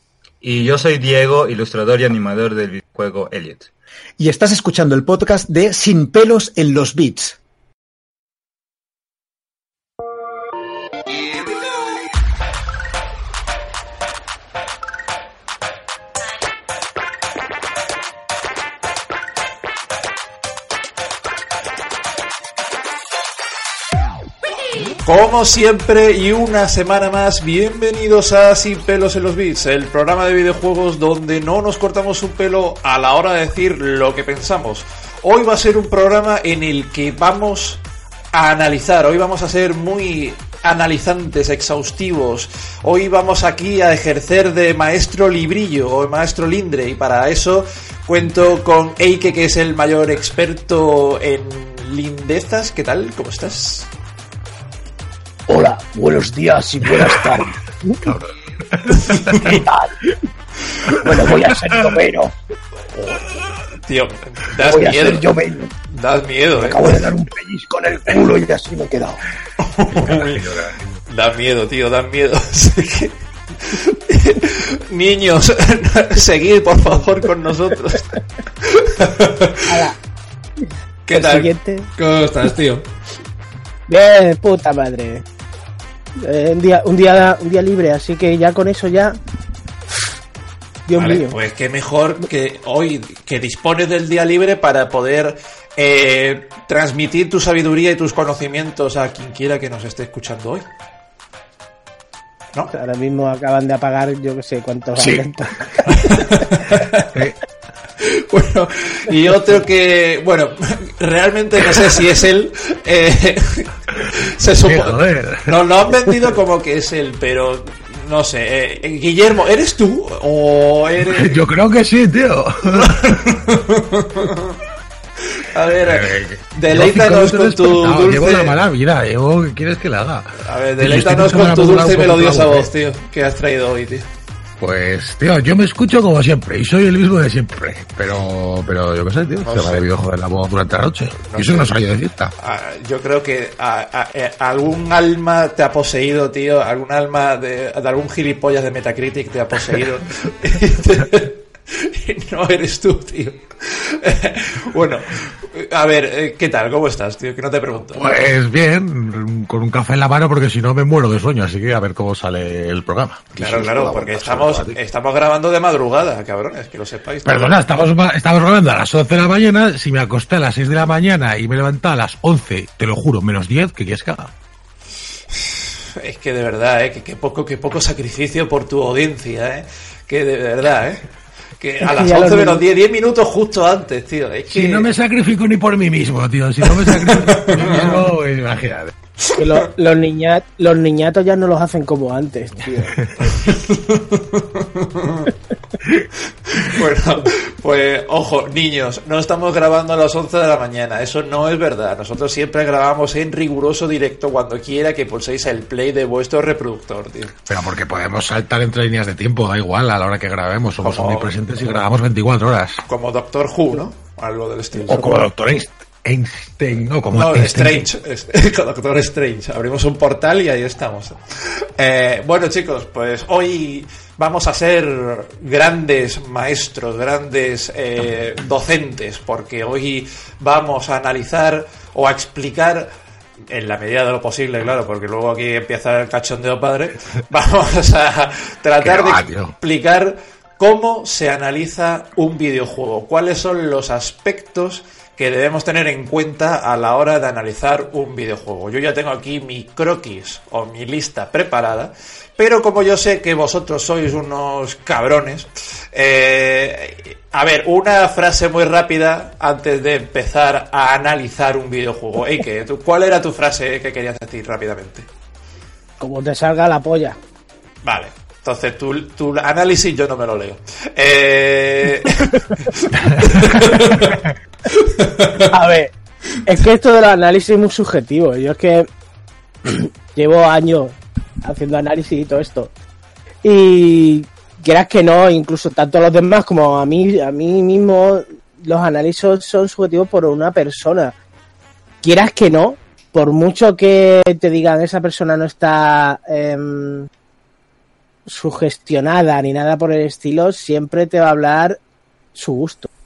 Y yo soy Diego, ilustrador y animador del videojuego Elliot. Y estás escuchando el podcast de Sin pelos en los beats. Como siempre y una semana más, bienvenidos a Sin pelos en los bits, el programa de videojuegos donde no nos cortamos un pelo a la hora de decir lo que pensamos. Hoy va a ser un programa en el que vamos a analizar, hoy vamos a ser muy analizantes, exhaustivos. Hoy vamos aquí a ejercer de maestro librillo o maestro lindre y para eso cuento con Eike que es el mayor experto en lindezas. ¿Qué tal? ¿Cómo estás? Hola, buenos días y buenas tardes. ¿Qué tal? Bueno, voy a ser Lloveno. Tío, das Voy a miedo. ser Lloveno. Das miedo, Me eh. acabo de dar un pellizco en el culo y así me he quedado. Da miedo, tío, da miedo. Niños, seguid por favor con nosotros. ¿Qué El tal? siguiente. ¿Cómo estás, tío? Bien, puta madre. Eh, un, día, un, día, un día libre, así que ya con eso ya. Dios Vale, mío. pues qué mejor que hoy que dispones del día libre para poder eh, transmitir tu sabiduría y tus conocimientos a quien quiera que nos esté escuchando hoy. ¿No? Ahora mismo acaban de apagar, yo que sé cuántos Sí. alientos. Bueno, y otro que, bueno, realmente no sé si es él. eh, se supone. Nos lo han vendido como que es él, pero no sé. eh, Guillermo, ¿eres tú? ¿O eres.? Yo creo que sí, tío. A ver, Eh, deleítanos con tu dulce. Llevo la mala vida, llevo, ¿qué quieres que la haga? A ver, deleítanos con tu dulce y melodiosa voz, tío, que has traído hoy, tío. Pues, tío, yo me escucho como siempre y soy el mismo de siempre. Pero, pero yo qué sé, tío, No se me ha debido joder la voz durante la noche. No y eso no salí de fiesta. Ah, yo creo que a- a- eh, algún alma te ha poseído, tío. Algún alma de, de algún gilipollas de Metacritic te ha poseído. no eres tú, tío. bueno, a ver, eh, ¿qué tal? ¿Cómo estás, tío? Que no te pregunto. Pues bien, con un café en la mano porque si no me muero de sueño, así que a ver cómo sale el programa. Claro, claro, porque estamos, estamos grabando de madrugada, cabrones, que lo sepáis. Perdona, estamos, estamos grabando a las 11 de la mañana, si me acosté a las 6 de la mañana y me levanté a las 11, te lo juro, menos 10, ¿qué quieres que haga? Es que de verdad, ¿eh? Que, que poco, que poco sacrificio por tu audiencia, ¿eh? Que de verdad, ¿eh? Que a las ya 11 los menos niños- 10, 10 minutos justo antes, tío. Es que... Si no me sacrifico ni por mí mismo, tío, si no me sacrifico por mí mismo, pues imagínate. Que lo- los, niñat, los niñatos ya no los hacen como antes, tío. Bueno, pues ojo, niños, no estamos grabando a las 11 de la mañana, eso no es verdad. Nosotros siempre grabamos en riguroso directo cuando quiera que pulséis el play de vuestro reproductor, tío. Pero porque podemos saltar entre líneas de tiempo, da igual, a la hora que grabemos, somos omnipresentes y grabamos 24 horas. Como Doctor Who, ¿no? Algo del estilo. O como Doctor Einstein, no, como No, Einstein. Strange, es- con Doctor Strange. Abrimos un portal y ahí estamos. Eh, bueno, chicos, pues hoy vamos a ser grandes maestros, grandes eh, docentes, porque hoy vamos a analizar o a explicar. En la medida de lo posible, claro, porque luego aquí empieza el cachondeo padre. Vamos a tratar va, de tío. Cómo se analiza un videojuego, cuáles son los aspectos que debemos tener en cuenta a la hora de analizar un videojuego. Yo ya tengo aquí mi croquis o mi lista preparada, pero como yo sé que vosotros sois unos cabrones, eh, a ver, una frase muy rápida antes de empezar a analizar un videojuego. Eike, ¿tú- ¿cuál era tu frase que querías decir rápidamente? Como te salga la polla. Vale. Entonces, tu, tu análisis yo no me lo leo. Eh... A ver, es que esto del análisis es muy subjetivo. Yo es que llevo años haciendo análisis y todo esto. Y quieras que no, incluso tanto los demás como a mí, a mí mismo, los análisis son subjetivos por una persona. Quieras que no, por mucho que te digan esa persona no está em, sugestionada ni nada por el estilo, siempre te va a hablar su gusto